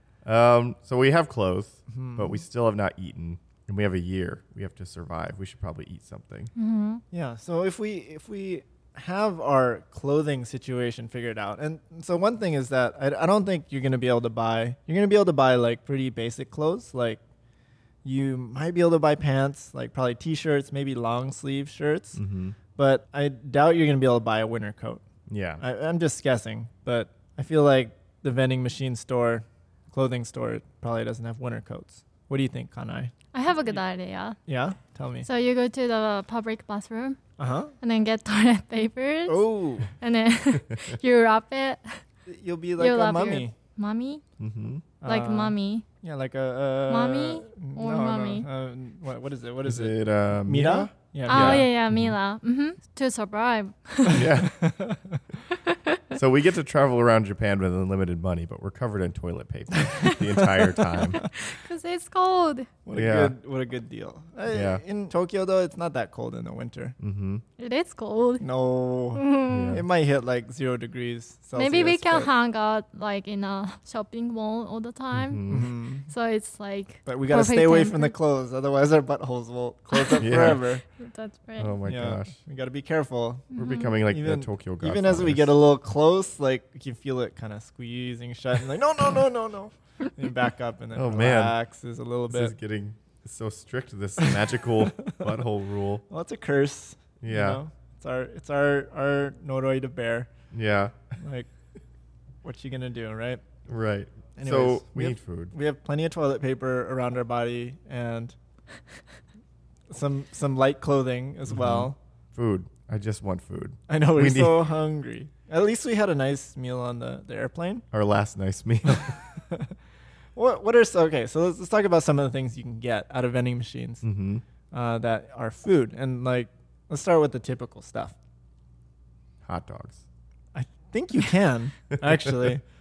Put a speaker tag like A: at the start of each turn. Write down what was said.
A: Um, so we have clothes,
B: Mm-hmm.
A: but we still have not eaten, and we have a year. We have to survive. We should probably eat something.
C: Mm-hmm.
B: Yeah. So if we if we have our clothing situation figured out, and so one thing is that I, I don't think you're going to be able to buy. You're going to be able to buy like pretty basic clothes. Like you might be able to buy pants, like probably t-shirts, maybe long sleeve shirts.
A: Mm-hmm.
B: But I doubt you're going to be able to buy a winter coat.
A: Yeah.
B: I, I'm just guessing, but I feel like the vending machine store, clothing store, probably doesn't have winter coats. What do you think, Kanai?
C: I have a good idea.
B: Yeah, tell me.
C: So you go to the public bathroom
B: Uh huh.
C: and then get toilet papers
B: Oh,
C: and then you wrap it,
B: you'll be like
C: You'll
B: a
C: have your-
B: mummy.
C: mommy,
A: mm-hmm.
C: like
B: Uh,
C: mommy.
B: Yeah, like a uh,
C: Mommy or
B: no,
C: mummy?
B: No, uh, what, what is it? What
A: Is
B: is it?
A: it uh,
B: Mira? Yeah.
C: Oh
A: yeah.
C: yeah, yeah, Mila. Mm-hmm. To survive.
A: yeah. so we get to travel around Japan with unlimited money, but we're covered in toilet paper the entire time.
C: Cause it's cold.
B: What a
A: Yeah.
B: good what a good deal. Uh,
A: Yeah.
B: In Tokyo though, it's not that cold in the winter.
A: Mm-hmm.
C: It is cold.
B: No.
A: Yeah.
B: It might hit like zero degrees. Celsius,
C: Maybe we can
B: but-
C: hang out like in a shopping mall all the time.
A: Mhm.
B: Mhm.
C: So it's like
B: But we gotta
C: Perfect
B: stay away
C: time
B: from the
C: for-
B: clothes, otherwise our buttholes will close up
A: Yeah.
B: forever.
C: that's right.
A: Oh my
B: Yeah,
A: gosh. Oh
B: we gotta be careful.
A: We're
C: Mhm.
A: becoming like
B: Even-
A: the Tokyo Godfathers.
B: Even as we get a little close, like you can feel it kind of squeezing shut, and like no, no, no, no, no, and you back up and then
A: Oh, man.
B: relaxes a little
A: This is
B: bit.
A: getting so strict, this magical butthole rule.
B: Well, it's a curse. you
A: Yeah.
B: know? it's our it's our our noroi to bear.
A: Yeah.
B: Like, what you gonna do, right?
A: Right.
B: Anyways,
A: so we
B: yep.
A: need food.
B: We have plenty of toilet paper around our body and some some light clothing as
A: Mhm.
B: well.
A: Food. I just want food.
B: I know we're
A: We need-
B: so hungry. At least we had a nice meal on the, the airplane.
A: Our last nice meal.
B: What what are so okay? So let's, let's talk about some of the things you can get out of vending machines
A: mm-hmm.
B: uh, that are food and like let's start with the typical stuff.
A: Hot dogs.
B: I think you can actually.